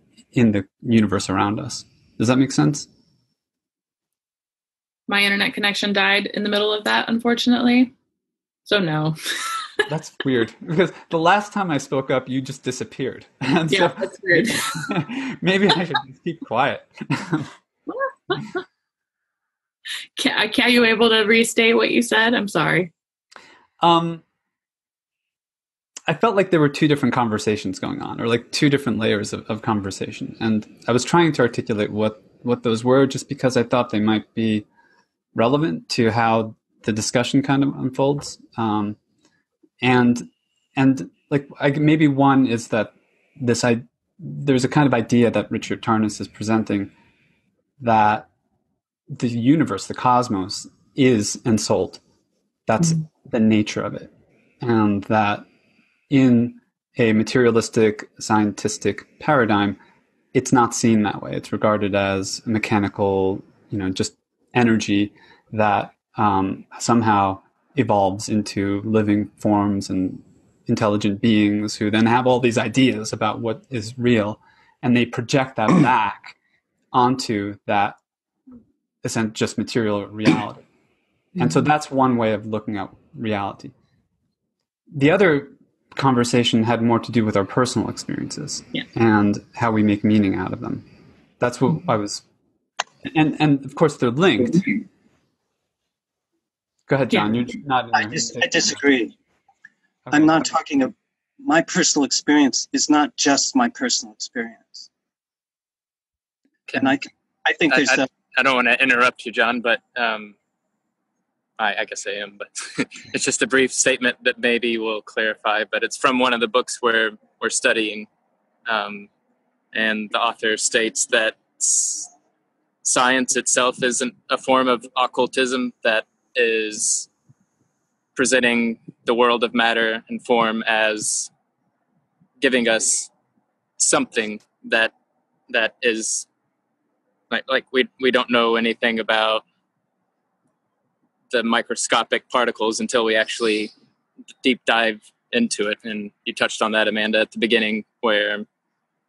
in the universe around us. Does that make sense? My internet connection died in the middle of that, unfortunately. So no. that's weird because the last time I spoke up, you just disappeared. And yeah, so that's weird. maybe I should just keep quiet. can, can you able to restate what you said? I'm sorry. Um, I felt like there were two different conversations going on, or like two different layers of, of conversation, and I was trying to articulate what what those were, just because I thought they might be relevant to how the discussion kind of unfolds. Um, and and like I, maybe one is that this I there's a kind of idea that Richard Tarnas is presenting that the universe, the cosmos, is ensouled. That's mm-hmm. the nature of it, and that in a materialistic scientific paradigm, it's not seen that way. It's regarded as mechanical, you know, just energy that um, somehow evolves into living forms and intelligent beings who then have all these ideas about what is real and they project that back onto that isn't just material reality. And so that's one way of looking at reality. The other conversation had more to do with our personal experiences yeah. and how we make meaning out of them that's what i was and and of course they're linked Go ahead, John. Yeah. You're not. I, dis- I disagree. Okay. I'm not talking of my personal experience is not just my personal experience. And I, I think there's. I, I, I don't want to interrupt you, John, but um, I, I guess I am. But it's just a brief statement that maybe will clarify. But it's from one of the books where we're studying, um, and the author states that science itself isn't a form of occultism that is presenting the world of matter and form as giving us something that that is like like we we don't know anything about the microscopic particles until we actually deep dive into it. And you touched on that amanda at the beginning where